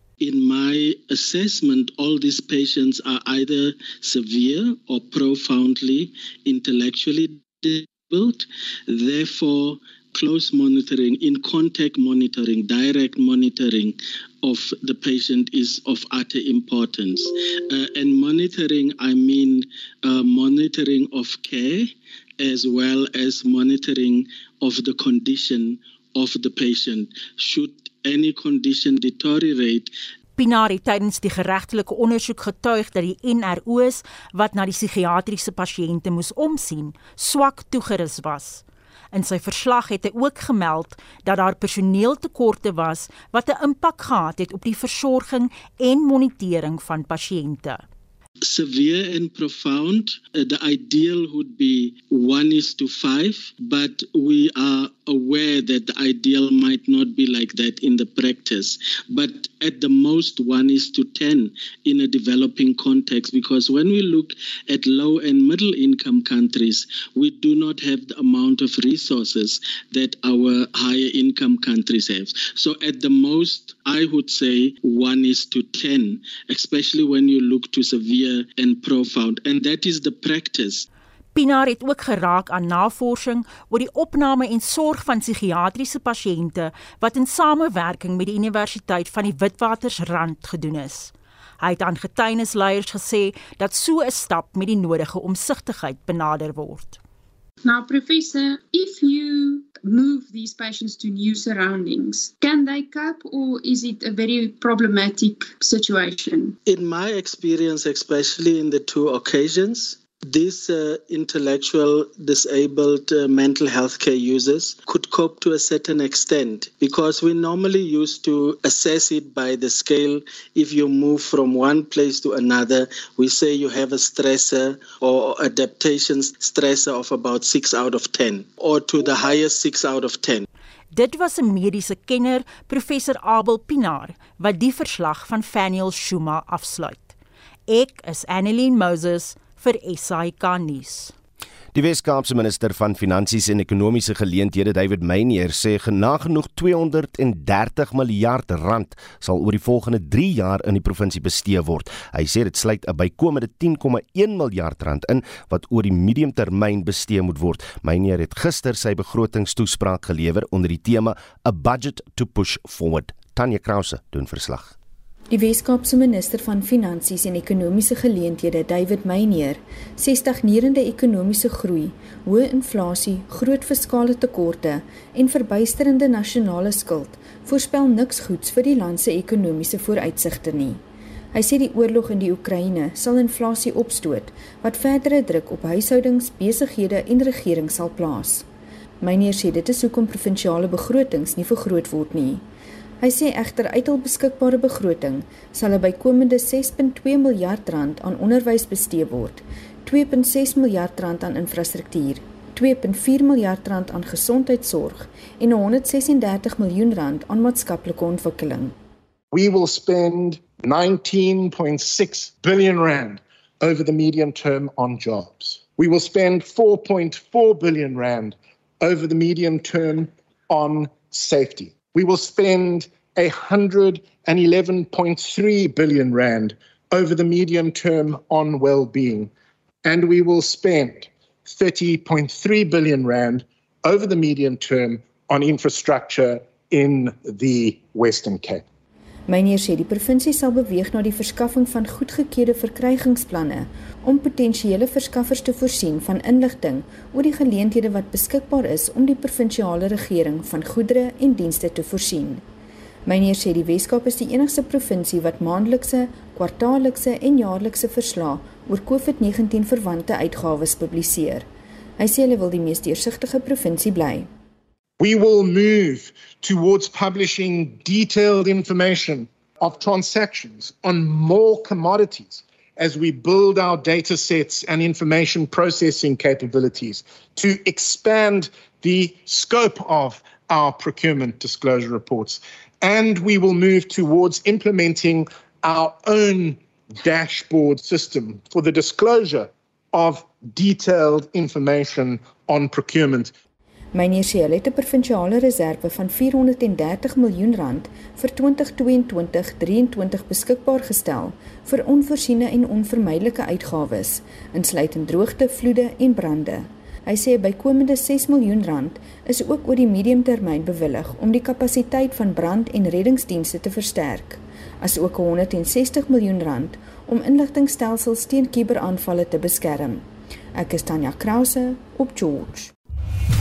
In my assessment, all these patients are either severe or profoundly intellectually disabled. Therefore, close monitoring, in contact monitoring, direct monitoring of the patient is of utter importance. Uh, and monitoring, I mean uh, monitoring of care as well as monitoring of the condition of the patient. Should any condition deteriorate, Pinaar het tydens die geregtelike ondersoek getuig dat die NRO's wat na die psigiatriese pasiënte moes omsien, swak toegerus was. In sy verslag het hy ook gemeld dat daar personeeltekorte was wat 'n impak gehad het op die versorging en monitering van pasiënte. severe and profound. Uh, the ideal would be one is to five, but we are aware that the ideal might not be like that in the practice. But at the most, one is to 10 in a developing context, because when we look at low and middle income countries, we do not have the amount of resources that our higher income countries have. So at the most, I would say one is to 10, especially when you look to severe and profound. And that is the practice. Pinaar het ook geraak aan navorsing oor die opname en sorg van psigiatriese pasiënte wat in samewerking met die Universiteit van die Witwatersrand gedoen is. Hy het aan getuienisleiers gesê dat so 'n stap met die nodige omsigtigheid benader word. Now, Professor, if you move these patients to new surroundings, can they cope or is it a very problematic situation? In my experience, especially in the two occasions, these uh, intellectual disabled uh, mental health care users could cope to a certain extent because we normally used to assess it by the scale. If you move from one place to another we say you have a stressor or adaptation stressor of about 6 out of 10 or to the highest 6 out of 10 Dit was 'n mediese kenner, professor Abel Pinaar, wat die verslag van Faniel Shuma afsluit. Ek is Annelien Moses vir SAK nuus. Die Weskaapse minister van Finansies en Ekonomiese Geleenthede, David Meyer, sê genagenoeg 230 miljard rand sal oor die volgende 3 jaar in die provinsie bestee word. Hy sê dit sluit 'n bykomende 10,1 miljard rand in wat oor die mediumtermyn bestee moet word. Meyer het gister sy begrotingstoespraak gelewer onder die tema A Budget to Push Forward. Tanya Krause doen verslag. Die Weskaapse minister van Finansies en Ekonomiese Geleenthede, David Meyer, sê stagnerende ekonomiese groei, hoë inflasie, groot fiskale tekorte en verbuisterende nasionale skuld voorspel niks goeds vir die land se ekonomiese vooruitsigte nie. Hy sê die oorlog in die Oekraïne sal inflasie opstoot wat verdere druk op huishoudings, besighede en regering sal plaas. Meyer sê dit is hoekom provinsiale begrotings nie vergroot word nie. Hy sê egter uit hul beskikbare begroting sal 'n bykomende 6.2 miljard rand aan onderwys bestee word, 2.6 miljard rand aan infrastruktuur, 2.4 miljard rand aan gesondheidsorg en 136 miljoen rand aan maatskaplike ontwikkeling. We will spend 19.6 billion rand over the medium term on jobs. We will spend 4.4 billion rand over the medium term on safety. We will spend 111.3 billion rand over the medium term on well-being and we will spend 30.3 billion rand over the medium term on infrastructure in the Western Cape. Meneer sê die provinsie sal beweeg na die verskaffing van goedgekeurde verkrygingsplanne om potensiële verskaffers te voorsien van inligting oor die geleenthede wat beskikbaar is om die provinsiale regering van goedere en dienste te voorsien. Meneer sê die Weskaap is die enigste provinsie wat maandelikse, kwartaallikse en jaarlikse verslae oor COVID-19 verwante uitgawes publiseer. Hy sê hulle wil die mees deursigtige provinsie bly. We will move towards publishing detailed information of transactions on more commodities as we build our data sets and information processing capabilities to expand the scope of our procurement disclosure reports. And we will move towards implementing our own dashboard system for the disclosure of detailed information on procurement. Myne sê hulle het 'n provinsiale reserve van 430 miljoen rand vir 2022-23 beskikbaar gestel vir onvoorsiene en onvermydelike uitgawes, insluitend droogte, vloede en brande. Hy sê bykomende 6 miljoen rand is ook oor die mediumtermyn bewillig om die kapasiteit van brand- en reddingsdienste te versterk, asook 160 miljoen rand om inligtingstelsels teen kuberaanvalle te beskerm. Ek is Tanya Krause op George.